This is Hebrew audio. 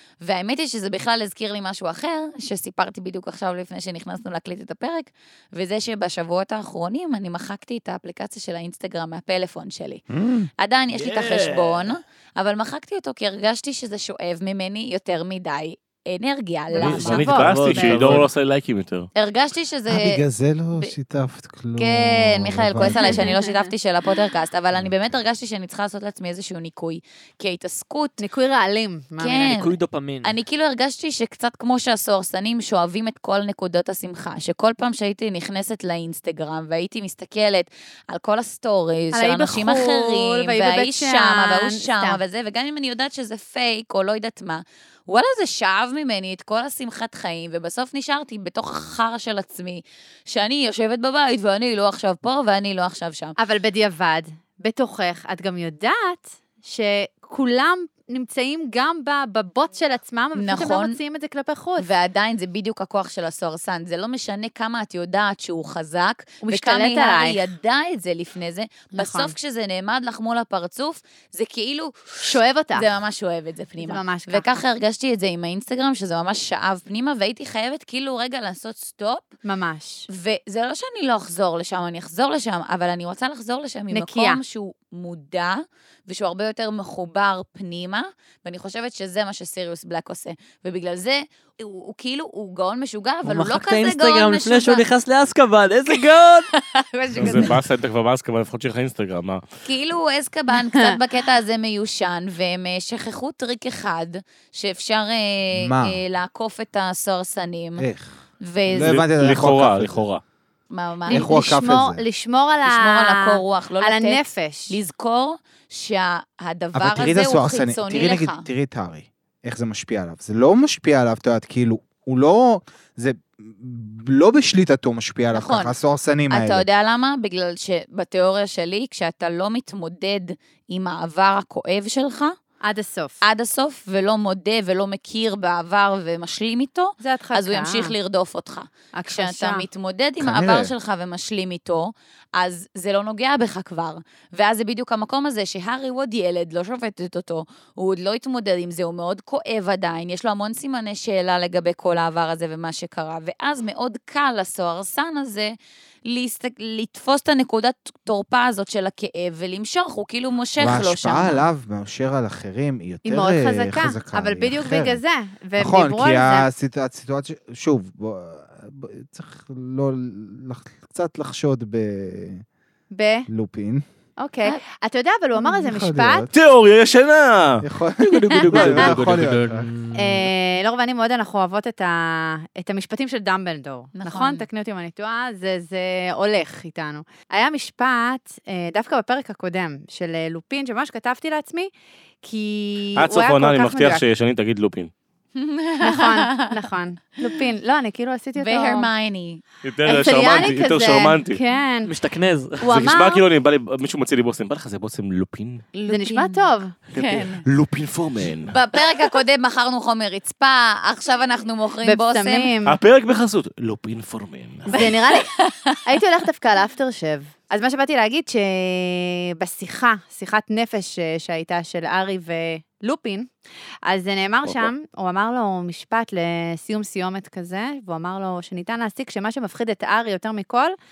והאמת היא שזה בכלל הזכיר לי משהו אחר, שסיפרתי בדיוק עכשיו לפני שנכנסנו להקליט את הפרק, וזה שבשבועות האחרונים אני מחקתי את האפליקציה של האינסטגרם מהפלאפון שלי. אה, עדיין יש לי את Yeah. החשבון, אבל מחקתי אותו כי הרגשתי שזה שואב ממני יותר מדי אנרגיה. אני- אני- למה? אני כבוד, התבאסתי כבוד, שעידור כבוד. לא עושה לייקים יותר. הרגשתי שזה... אה, בגלל זה לא ב- שיתפת כלום. כן, מיכאל כועס הבנתי. עליי שאני לא שיתפתי של הפוטרקאסט, אבל אני באמת הרגשתי שאני צריכה לעשות לעצמי איזשהו ניקוי. כי ההתעסקות, ניקוי רעלים. כן. ניקוי דופמין. אני כאילו הרגשתי שקצת כמו שהסוהרסנים שואבים את כל נקודות השמחה, שכל פעם שהייתי נכנסת לאינסטגרם והייתי מסתכלת על כל הסטוריז על של ההיא אנשים בחו"ל, אחרים, וההיא בבית וההיא שאן, שמה, וההוא שמה, סתם. וזה, וגם אם אני יודעת שזה פייק או לא יודעת מה, וואלה, זה שאב ממני את כל השמחת חיים, ובסוף נשארתי בתוך החרא של עצמי, שאני יושבת בבית ואני לא עכשיו פה ואני לא עכשיו שם. אבל בדיעבד, בתוכך, את גם יודעת שכולם נמצאים גם ב- בבוץ של עצמם, אבל פשוט הם לא נכון. מוציאים את זה כלפי חוץ. ועדיין זה בדיוק הכוח של הסוהרסן, זה לא משנה כמה את יודעת שהוא חזק, הוא משתלט וכמה היא עלייך. ידע את זה לפני זה, נכון. בסוף כשזה נעמד לך מול הפרצוף, זה כאילו, שואב אותך. זה ממש אוהב את זה זה פנימה. ממש ככה. וככה הרגשתי את זה עם האינסטגרם, שזה ממש שאב פנימה, והייתי חייבת כאילו רגע לעשות סטופ, ממש. וזה לא שאני לא אחזור לשם, אני אחזור לשם, אבל אני רוצה לחזור לשם נקייה. ממקום שהוא מודע, ושהוא הרבה יותר מחובר פנימה, ואני חושבת שזה מה שסיריוס בלק עושה. ובגלל זה, הוא, הוא כאילו, הוא גאון משוגע, אבל הוא לא מחק את כזה האינסטגרם גאון לפני שהוא משוגע. נכנס לאסקבן, איזה גאון! משהו זה כזה. באסה, אתה כבר באסה, אבל לפחות שיהיה לך אינסטגרם, מה? כאילו אסקבן קצת בקטע הזה מיושן, והם אה, שכחו טריק אחד, שאפשר אה, מה? אה, לעקוף את הסוהרסנים. איך? לא וזה... הבנתי איך הוא לכאורה, עקף את זה. לכאורה. מה, מה? איך הוא עקף את לשמור- זה? לשמור על ה... לשמור על הקור רוח, לא על לתת הנפש. לזכור שהדבר אבל תראי את הזה הוא הסוהרסנים, חיצוני תראי לך. נגיד, תראי את הארי, איך זה משפיע עליו. זה לא משפיע עליו, את יודעת, כאילו, הוא לא, זה לא בשליטתו משפיע עליו נכון. ככה, הסוהרסנים האלה. אתה יודע למה? בגלל שבתיאוריה שלי, כשאתה לא מתמודד עם העבר הכואב שלך, עד הסוף. עד הסוף, ולא מודה ולא מכיר בעבר ומשלים איתו, זה הדחקה. אז הוא ימשיך לרדוף אותך. הכחשה. כשאתה מתמודד עם כנראה. העבר שלך ומשלים איתו, אז זה לא נוגע בך כבר. ואז זה בדיוק המקום הזה שהארי הוא עוד ילד, לא שופטת אותו, הוא עוד לא התמודד עם זה, הוא מאוד כואב עדיין, יש לו המון סימני שאלה לגבי כל העבר הזה ומה שקרה, ואז מאוד קל לסוהרסן הזה להסת... לתפוס את הנקודת תורפה הזאת של הכאב ולמשוך, הוא כאילו מושך לו שם. וההשפעה עליו מאשר על אחרים היא יותר היא מאוד אה, חזקה, חזקה, אבל היא בדיוק אחרת. בגלל זה, והם נכון, דיברו כי על זה. הסיט- הסיטואציה, שוב, בוא- בוא- צריך לא, לח- קצת לחשוד ב... בלופין. אוקיי. אה, אתה יודע, אבל הוא אמר איזה יכול משפט, להיות. תיאוריה ישנה! יכול לא, יכול להיות. Mm. אה, לור ואני מאוד, אנחנו אוהבות את ה- את המשפטים של דמבלדור. נכון. נכון? תקני אותי אם אני טועה, זה- זה הולך איתנו. היה משפט, אה, דווקא בפרק הקודם, של אה, לופין, שממש כתבתי לעצמי, כי עד הוא סוף היה כל העונה אני כך מדויק. מבטיח ששני תגיד לופין. נכון, נכון. לופין, לא, אני כאילו עשיתי אותו... והרמייני. יותר הרצליאני שרמנטי, יותר כזה. שרמנטי. כן. משתכנז. הוא זה נשמע אמר, כאילו אני בא לי, מישהו מוציא לי בושם, בא לך זה בושם לופין? זה נשמע טוב. כן. לופין פורמן. בפרק הקודם מכרנו חומר רצפה, עכשיו אנחנו מוכרים בושם. בפסמים. הפרק בחסות, לופין פורמן. זה נראה לי, הייתי הולכת דווקא על אפטר שב. אז מה שבאתי להגיד, שבשיחה, שיחת נפש אה, שהייתה של ארי ולופין, אז זה נאמר הופה. שם, הוא אמר לו משפט לסיום סיומת כזה, והוא אמר לו שניתן להסיק שמה שמפחיד את ארי יותר מכל,